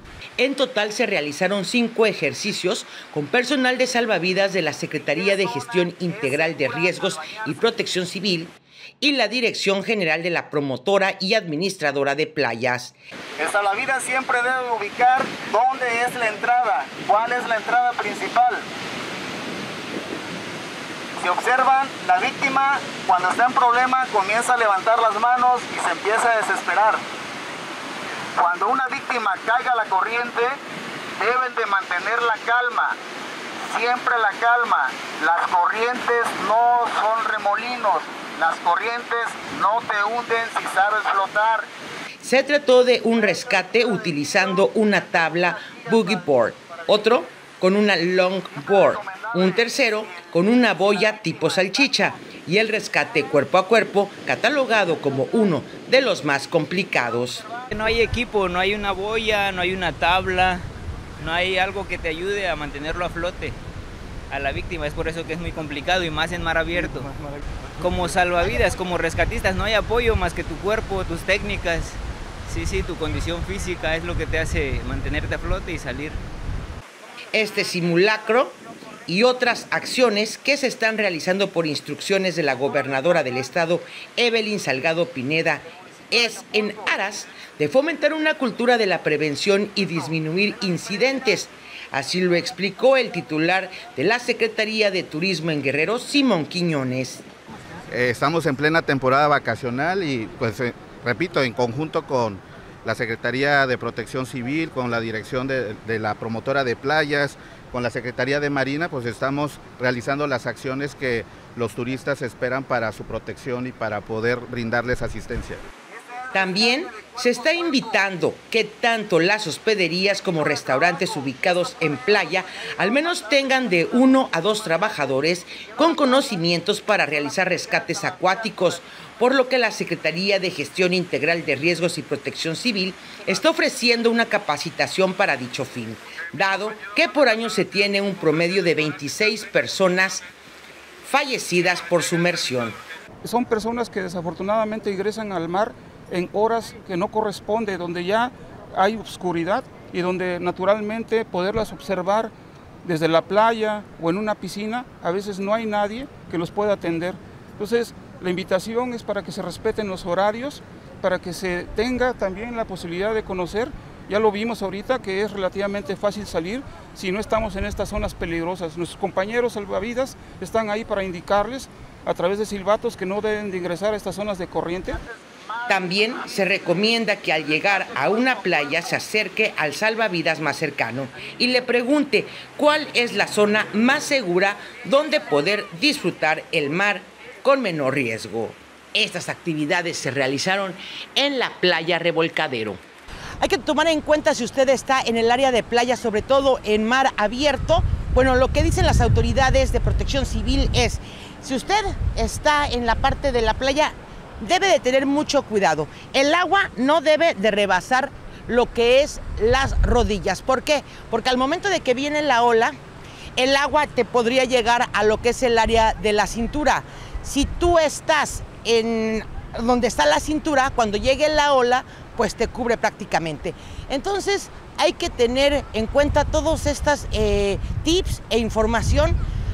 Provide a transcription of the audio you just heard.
En total se realizaron cinco ejercicios con personal de salvavidas de la Secretaría de Gestión Integral de Riesgos y Protección Civil y la Dirección General de la Promotora y Administradora de Playas. El salvavidas siempre debe ubicar dónde es la entrada, cuál es la entrada principal. Si observan, la víctima cuando está en problema comienza a levantar las manos y se empieza a desesperar. Cuando una víctima caiga a la corriente, deben de mantener la calma, siempre la calma. Las corrientes no son remolinos, las corrientes no te hunden si sabes flotar. Se trató de un rescate utilizando una tabla boogie board, otro con una long board, un tercero con una boya tipo salchicha y el rescate cuerpo a cuerpo catalogado como uno de los más complicados. No hay equipo, no hay una boya, no hay una tabla, no hay algo que te ayude a mantenerlo a flote a la víctima, es por eso que es muy complicado y más en mar abierto. Como salvavidas, como rescatistas, no hay apoyo más que tu cuerpo, tus técnicas, sí, sí, tu condición física es lo que te hace mantenerte a flote y salir. Este simulacro y otras acciones que se están realizando por instrucciones de la gobernadora del estado, Evelyn Salgado Pineda, es en aras de fomentar una cultura de la prevención y disminuir incidentes. Así lo explicó el titular de la Secretaría de Turismo en Guerrero, Simón Quiñones. Eh, estamos en plena temporada vacacional y, pues, eh, repito, en conjunto con la Secretaría de Protección Civil, con la dirección de, de la promotora de playas, con la Secretaría de Marina, pues estamos realizando las acciones que los turistas esperan para su protección y para poder brindarles asistencia. También se está invitando que tanto las hospederías como restaurantes ubicados en playa al menos tengan de uno a dos trabajadores con conocimientos para realizar rescates acuáticos, por lo que la Secretaría de Gestión Integral de Riesgos y Protección Civil está ofreciendo una capacitación para dicho fin, dado que por año se tiene un promedio de 26 personas fallecidas por sumersión. Son personas que desafortunadamente ingresan al mar en horas que no corresponde, donde ya hay oscuridad y donde naturalmente poderlas observar desde la playa o en una piscina, a veces no hay nadie que los pueda atender. Entonces, la invitación es para que se respeten los horarios, para que se tenga también la posibilidad de conocer. Ya lo vimos ahorita que es relativamente fácil salir si no estamos en estas zonas peligrosas. Nuestros compañeros salvavidas están ahí para indicarles a través de silbatos que no deben de ingresar a estas zonas de corriente. También se recomienda que al llegar a una playa se acerque al salvavidas más cercano y le pregunte cuál es la zona más segura donde poder disfrutar el mar con menor riesgo. Estas actividades se realizaron en la playa Revolcadero. Hay que tomar en cuenta si usted está en el área de playa, sobre todo en mar abierto. Bueno, lo que dicen las autoridades de protección civil es, si usted está en la parte de la playa, debe de tener mucho cuidado. El agua no debe de rebasar lo que es las rodillas. ¿Por qué? Porque al momento de que viene la ola, el agua te podría llegar a lo que es el área de la cintura. Si tú estás en donde está la cintura, cuando llegue la ola, pues te cubre prácticamente. Entonces hay que tener en cuenta todos estos eh, tips e información